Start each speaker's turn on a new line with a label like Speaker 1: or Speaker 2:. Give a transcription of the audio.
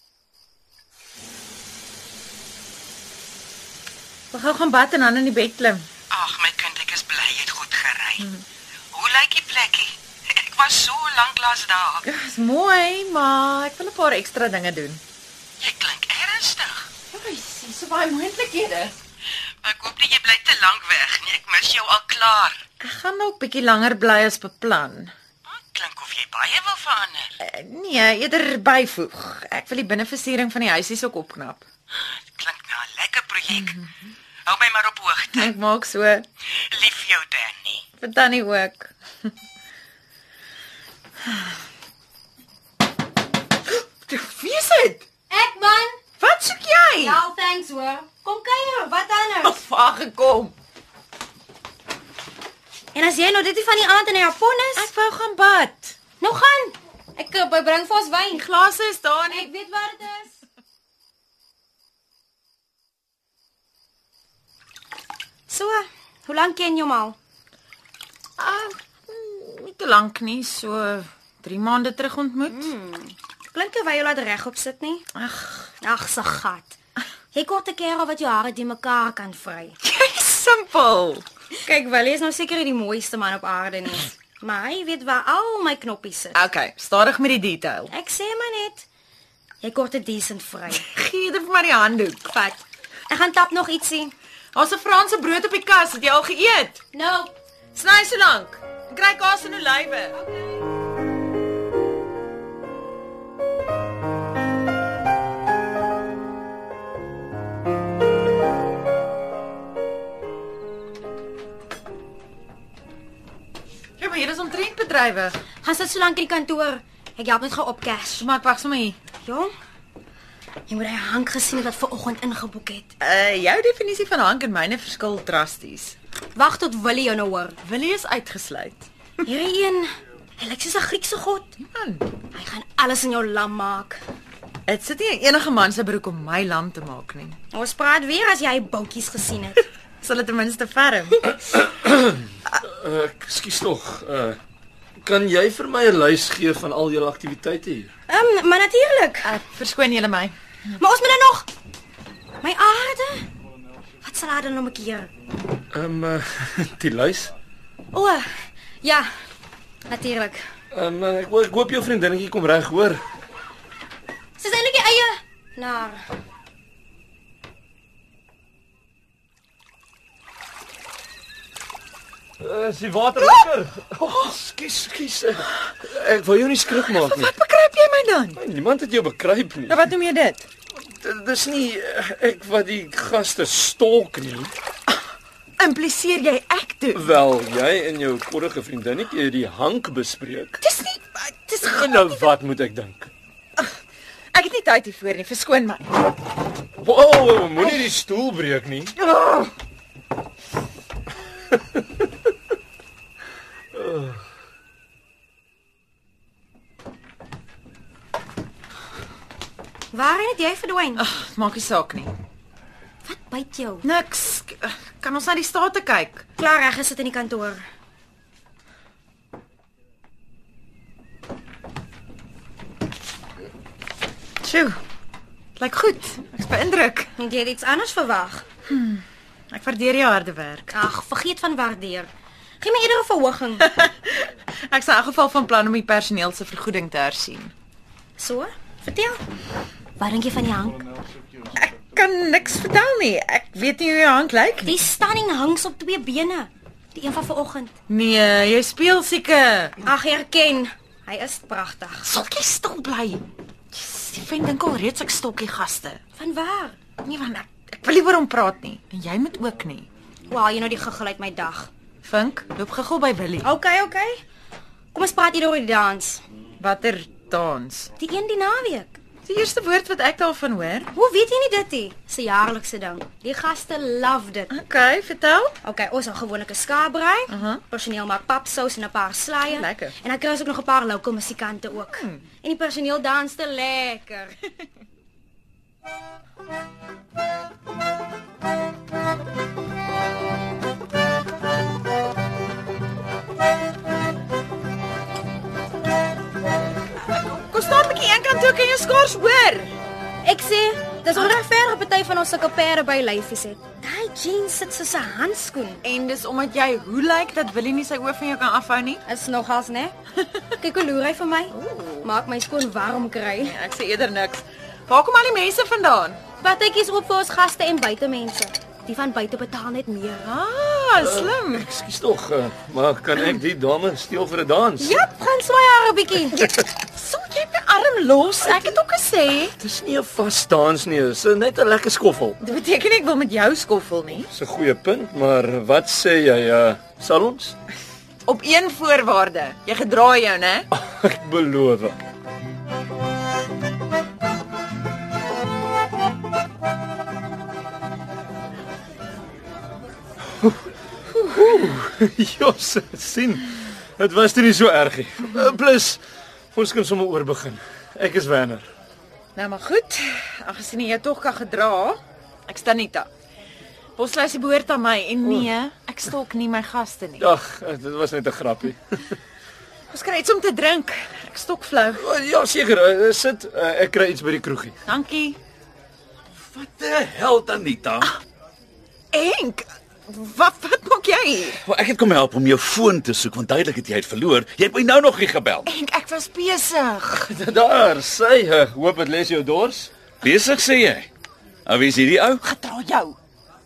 Speaker 1: We gaan gaan bad en dan in die bed klim.
Speaker 2: Ag, my kind, ek is bly jy het goed gery. Hoe lyk die plekkie? Ek was so lank laas daar.
Speaker 1: Ja, is mooi, maar ek wil 'n paar ekstra dinge doen.
Speaker 2: Jy klink ernstig.
Speaker 1: Ja, sien so baie moontlikhede.
Speaker 2: Ek hoop nie jy bly te lank weg nie. Ek mis jou al klaar.
Speaker 1: Ek gaan nog bietjie langer bly as beplan.
Speaker 2: Ah, Klink of jy baie wil verander.
Speaker 1: Eh, Nee, eerder byvoeg. Ek wil die binneversiering van die huisies ook opknap.
Speaker 2: Dit klink na 'n lekker projek. Hou my maar op hoogte.
Speaker 1: Ek maak so
Speaker 2: Lief jou, Danny.
Speaker 1: vir Tannie ook. Wie is dit?
Speaker 3: Ek man. Ja,
Speaker 1: Wat soek jy?
Speaker 3: thanks hoor. Kom kuier, wat anders?
Speaker 1: vaag gekom.
Speaker 3: En as jy nou dit nie van die aand in Japon
Speaker 1: Ek
Speaker 3: is,
Speaker 1: wou gaan bad.
Speaker 3: nou gaan. Ek eh, bring vir ons wyn.
Speaker 1: Glase is daar nie.
Speaker 3: Ek weet waar dit is. So, hoe lank ken jy hom al?
Speaker 1: Ah, mm, nie te lank nie, so 3 maande terug ontmoet.
Speaker 3: Klink jy jy laat regop sit nie?
Speaker 1: Ag,
Speaker 3: Ag, se gat. Jy kort 'n keer wat jou hare die mekaar kan vry.
Speaker 1: jy's simpel.
Speaker 3: Kyk, Willie is nou seker die mooiste man op aarde nie. Maar hy weet waar al my knoppies sit.
Speaker 1: Okay, stadig met die detail.
Speaker 3: Ek sê maar net, jy kort dit decent vry.
Speaker 1: Gee dit vir my die handdoek.
Speaker 3: Vat. Ek gaan tap nog ietsie.
Speaker 1: Daar's 'n Franse brood op die kas. Het jy al geëet?
Speaker 3: Nou,
Speaker 1: Sny so lank. En Kry kaas en olywe. Ja, bedrywig.
Speaker 3: Gaan sit so lank in die kantoor. Ek help net gou op cash.
Speaker 1: Maar wag sommer hier.
Speaker 3: Jong. Jy moet hy hank gesien het wat ver oggend ingeboek het.
Speaker 1: Uh jou definisie van hank en myne verskil drasties.
Speaker 3: Wag tot Willie jou nou hoor.
Speaker 1: Willie is uitgesluit.
Speaker 3: Hierdie een, hy lyk soos 'n Griekse god.
Speaker 1: Man,
Speaker 3: Hy gaan alles in jou lam maak.
Speaker 1: dit sit nie in enige man se broek om my lam te maak nie.
Speaker 3: Ons praat weer as jy boutjies gesien het.
Speaker 1: Sal dit ten minste ferm.
Speaker 4: Ek skuis tog. Uh kan jy vir my 'n lys gee van al julle aktiwiteite hier?
Speaker 3: Ehm, um, maar natuurlik.
Speaker 1: Ek verskoon julle my.
Speaker 3: Maar ons moet nou nog my aarde. Wat sal haar dan nou maak hier?
Speaker 4: Ehm um, uh, die lys.
Speaker 3: O, ja. Natuurlik.
Speaker 4: Ehm um, ek, ek hoop jou vriendinnetjie kom reg hoor.
Speaker 3: Sy's eintlik die eie Nou, naar.
Speaker 4: Eh, Is die water lekker? Oh, skus, skus. Ek wou jou nie skrik maak nie.
Speaker 1: Wat begryp jy my dan?
Speaker 4: Niemand het jou bekruip nie.
Speaker 1: Nou wat noem jy dit?
Speaker 4: D- Nou, Dis nie eh, ek wat die gaste stalk nie.
Speaker 1: Impliseer jy ek doen?
Speaker 4: Wel, jy en jou korrige vriendinnetjie het die hank bespreek.
Speaker 1: Dis nie ah, dis
Speaker 4: En nou wat moet ek dink?
Speaker 1: Ek het nie tyd hiervoor nie, verskoon my.
Speaker 4: Wow, moenie die stoel breek nie.
Speaker 3: Waarheen het jy verdwyn?
Speaker 1: Ag, maak nie saak nie.
Speaker 3: Wat byt jou?
Speaker 1: Niks. K- Kan ons na die state kyk?
Speaker 3: Klaar reg gesit in die kantoor.
Speaker 1: Sjoe. Lyk goed. Ek's beïndruk.
Speaker 3: Ek het iets anders verwag.
Speaker 1: Ek waardeer jou harde werk.
Speaker 3: Ag, vergeet van waardeer. Gee my eerder 'n verhoging.
Speaker 1: Ek's in elk geval van plan om die personeel se vergoeding te hersien.
Speaker 3: So, vertel. Wat dink jy van die hank?
Speaker 1: Ek kan niks vertel nie. Ek weet nie hoe jou hand lyk
Speaker 3: Die stunning hangs op twee bene. Die een van vanoggend.
Speaker 1: Nee, jy speel seker.
Speaker 3: Ag, herken. Hy is pragtig.
Speaker 1: Sal jy stil bly? Die vriend dink al reeds ek stokkie gaste.
Speaker 3: Van waar?
Speaker 1: Nee, want ek, ek wil nie oor hom praat nie. En jy moet ook nie.
Speaker 3: Wow, jy nou die gegil uit my dag.
Speaker 1: Vink, loop gou by Willie.
Speaker 3: OK, OK. Kom ons praat hier oor die dans.
Speaker 1: Watter dans?
Speaker 3: Die een die naweek.
Speaker 1: Die eerste woord wat ek daarvan hoor.
Speaker 3: Hoe weet jy nie dit nie? Dis 'n jaarlikse ding. Die gaste love dit.
Speaker 1: Okay, vertel.
Speaker 3: OK, ons hou gewoonlik 'n skaapbraai. Uh -huh. Personeel maak papsous en 'n paar slaaië.
Speaker 1: Lekker.
Speaker 3: En dan kry ons ook nog 'n paar lokale musikante ook. Hmm. En die personeel dans te lekker.
Speaker 1: Kom staan 'n bietjie eenkant toe kan jy skaars hoor.
Speaker 3: Ek sê, dis onregverdig party van ons sulke pere by lyfies het. Daai jeans sit soos 'n handskoen.
Speaker 1: En dis omdat jy hoe lyk dat Willie nie sy oë van jou kan afhou nie.
Speaker 3: Is nogals, né? Kyk hoe loer hy vir my. Maak my skoon warm kry.
Speaker 1: Ja, Ek sê eerder niks. Waar kom al die mense vandaan?
Speaker 3: Partytjies oop vir ons gaste en buitemense. Die van buite betaal net meer.
Speaker 1: Ah, slim.
Speaker 4: Ekskuus tog, eh, maar kan ek die dame steel vir 'n dans?
Speaker 3: Jap, Ja, gaan swaai haar 'n bietjie.
Speaker 1: Sou jy my arm los? Ek het ook gesê.
Speaker 4: Dis nie 'n vas dans nie, dis net 'n lekker skoffel.
Speaker 1: Dit beteken nie ek wil met jou skoffel nie.
Speaker 4: Dis 'n goeie punt, maar wat sê jy, uh, sal ons?
Speaker 1: Op een voorwaarde. Jy gedra jou, né?
Speaker 4: Ek beloof. Jos, sien. Dit was toe nie so erg nie. Uh, Plus ons kan sommer oor begin. Ek is Werner.
Speaker 1: Nou maar goed. Aangesien jy jou tog kan gedra, ek staan nie ta. Posluisie behoort aan my en nee, ek stalk nie my gaste nie.
Speaker 4: Ag, eh, dit was net 'n grappie.
Speaker 1: Ons kry iets om te drink. Ek stok flou.
Speaker 4: O, Ja, seker, eh, sit. eh, Ek kry iets by die kroegie.
Speaker 1: Dankie.
Speaker 4: Wat die hel dan nie dan?
Speaker 1: Enk. Wat wat maak jy hier?
Speaker 5: Maar Ah, ek het kom help om jou foon te soek want duidelik het jy dit verloor. Jy het my nou nog nie gebel.
Speaker 1: Enk, ek was besig.
Speaker 4: Daar, sê, eh, hoop dit lees jou dors.
Speaker 5: Besig sê jy. Nou wie is hierdie ou?
Speaker 1: Gedra jou.